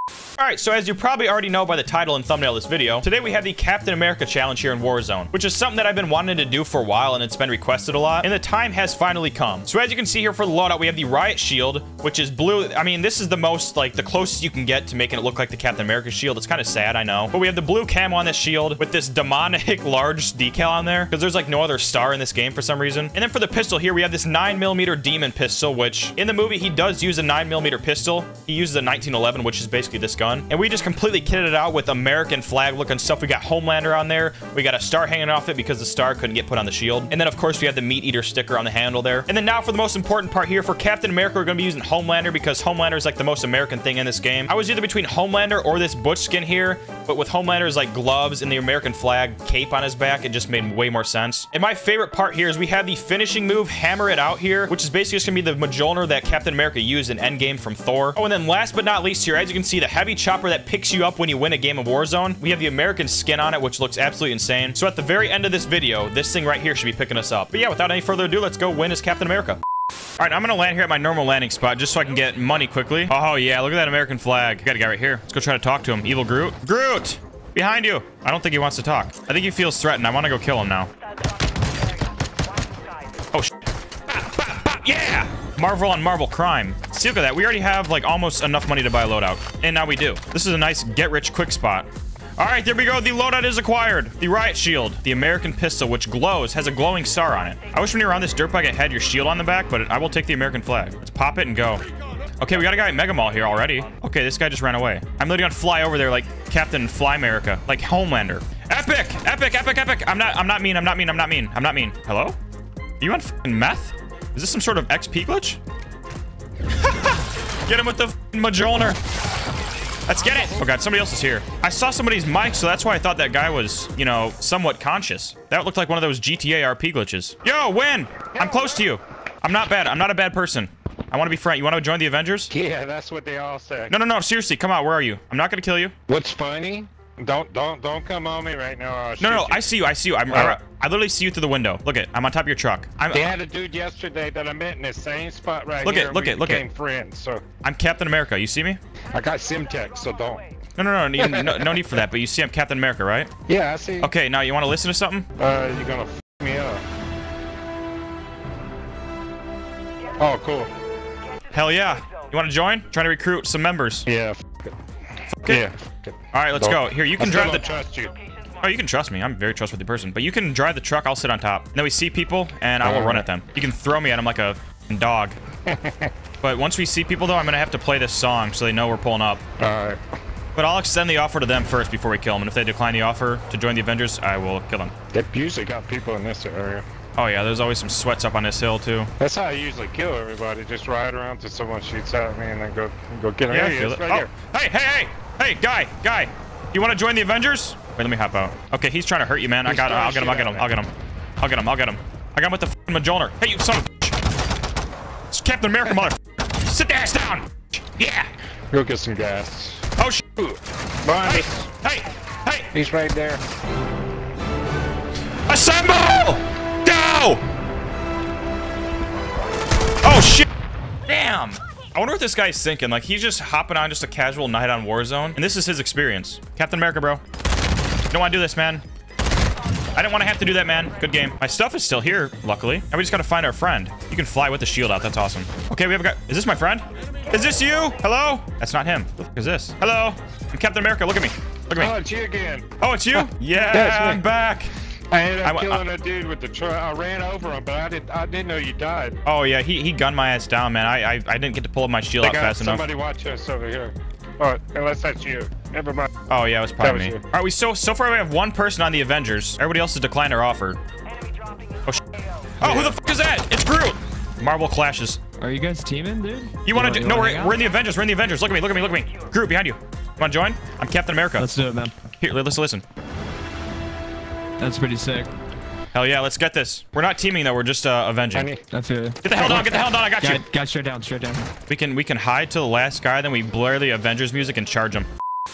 All right, so as you probably already know by the title and thumbnail of this video, today we have the Captain America challenge here in Warzone, which is something that I've been wanting to do for a while and it's been requested a lot, and the time has finally come. So as you can see here for the loadout, we have the Riot Shield, which is blue. I mean, this is the most, like, the closest you can get to making it look like the Captain America shield. It's kind of sad, I know. But we have the blue cam on this shield with this demonic large decal on there, because there's, like, no other star in this game for some reason. And then for the pistol here, we have this 9mm demon pistol, which in the movie, he does use a 9mm pistol. He uses a 1911, which is basically this gun. And we just completely kitted it out with American flag looking stuff. We got Homelander on there. We got a star hanging off it because the star couldn't get put on the shield. And then, of course, we have the Meat Eater sticker on the handle there. And then now for the most important part here, for Captain America, we're going to be using Homelander because Homelander is like the most American thing in this game. I was either between Homelander or this Butch skin here, but with Homelander's like gloves and the American flag cape on his back, it just made way more sense. And my favorite part here is we have the finishing move, Hammer It Out here, which is basically just going to be the Mjolnir that Captain America used in Endgame from Thor. Oh, and then last but not least here, as you can see, the heavy chopper that picks you up when you win a game of Warzone. We have the American skin on it, which looks absolutely insane. So at the very end of this video, this thing right here should be picking us up. But yeah, without any further ado, let's go win as Captain America. All right, I'm gonna land here at my normal landing spot just so I can get money quickly. Oh, yeah, look at that American flag. Got a guy right here. Let's go try to talk to him. Evil Groot. Groot! Behind you. I don't think he wants to talk. I think he feels threatened. I want to go kill him now. Oh, sh Yeah! Marvel on Marvel crime. See, look at that. We already have, like, almost enough money to buy a loadout. And now we do. This is a nice get-rich-quick spot. All right, there we go. The loadout is acquired. The Riot Shield, the American pistol, which glows, has a glowing star on it. I wish when you were on this dirt bike, it had your shield on the back, but I will take the American flag. Let's pop it and go. Okay, we got a guy at Mega Mall here already. Okay, this guy just ran away. I'm literally gonna fly over there like Captain Fly America, like Homelander. Epic, epic, epic, epic. I'm not, I'm not mean. I'm not mean. I'm not mean. I'm not mean. Hello? Are you on meth? Is this some sort of XP glitch? Get him with the Mjolnir. Let's get it. Oh god, somebody else is here. I saw somebody's mic, so that's why I thought that guy was, you know, somewhat conscious. That looked like one of those GTA RP glitches. Yo, win! I'm close to you. I'm not bad. I'm not a bad person. I want to be friend. You want to join the Avengers? Yeah, that's what they all say. No, no, no. Seriously, come out. Where are you? I'm not gonna kill you. What's funny? Don't, don't, don't come on me right now. No, no. you. I see you. I see you. I'm, Alright. I, I literally see you through the window. Look it. I'm on top of your truck. I'm, They had a dude yesterday that I met in the same spot right Look here. it, look it, look it. became friends. So I'm Captain America. You see me? I got Semtex, so don't. No, no, no. No, no, no need for that. But you see, I'm Captain America, right? Yeah, I see. Okay. Now you want to listen to something? Uh, you're gonna f me up. Oh, cool. Hell yeah. You want to join? Trying to recruit some members. Yeah. F it. it. Yeah. f. All right, let's Don't- go. Here, you can still drive the. don't trust you. Oh, you can trust me. I'm a very trustworthy person. But you can drive the truck. I'll sit on top. And then we see people, and I will run at them. You can throw me at them like a dog. but once we see people, though, I'm gonna have to play this song so they know we're pulling up. All right. But I'll extend the offer to them first before we kill them. And if they decline the offer to join the Avengers, I will kill them. They usually got people in this area. Oh yeah, there's always some sweats up on this hill too. That's how I usually kill everybody. Just ride around till someone shoots at me and then go go get him. Yeah, I There he is, right oh, here. hey, hey, hey, hey, guy, guy, you want to join the Avengers? Wait, let me hop out. Okay, he's trying to hurt you, man. I got him. I'll get him. I'll get him. I'll get him. I'll get him. I'll get him. I got him with the f***ing Mjolnir. Hey, you son of a bitch. It's Captain America, mother. Sit the ass down. Yeah. Go get some gas. Oh, sh. Behind Hey, us. hey, hey. He's right there. Assemble! Go! Oh, shit. Damn. I wonder what this guy's thinking. Like, he's just hopping on just a casual night on Warzone. And this is his experience. Captain America, bro. Don't want to do this, man. I didn't want to have to do that, man. Good game. My stuff is still here, luckily. And we just got to find our friend. You can fly with the shield out. That's awesome. Okay, we have a guy. Is this my friend? Is this you? Hello? That's not him. What the fuck is this? Hello? I'm Captain America. Look at me. Look Oh, at me. Oh, it's you again. Oh, it's you? Yeah, Yeah, it's. I'm back. I ended I up wa- killing a dude with the truck. I ran over him, but I didn't. I didn't know you died. Oh yeah, he, he gunned my ass down, man. I, I I didn't get to pull up my shield out got fast enough. somebody watch us over here. Oh, unless that's you. Never mind. Oh yeah, it was probably was me. you. All right, we so so far we have one person on the Avengers. Everybody else has declined our offer. Oh sh Oh, who the fuck is that? It's Groot. Marvel clashes. Are you guys teaming, dude? You want to? you No, we're, we're in the Avengers. We're in the Avengers. Look at me. Look at me. Look at me. Groot behind you. You want to join? I'm Captain America. Let's do it, man. Here, li- listen, listen. That's pretty sick. Hell yeah, let's get this. We're not teaming though. We're just uh, avenging. I need, feel you. Get the hell down. Get the hell down. I got you. Guy, guy straight down, straight down. We can we can hide to the last guy, then we blare the Avengers music and charge him.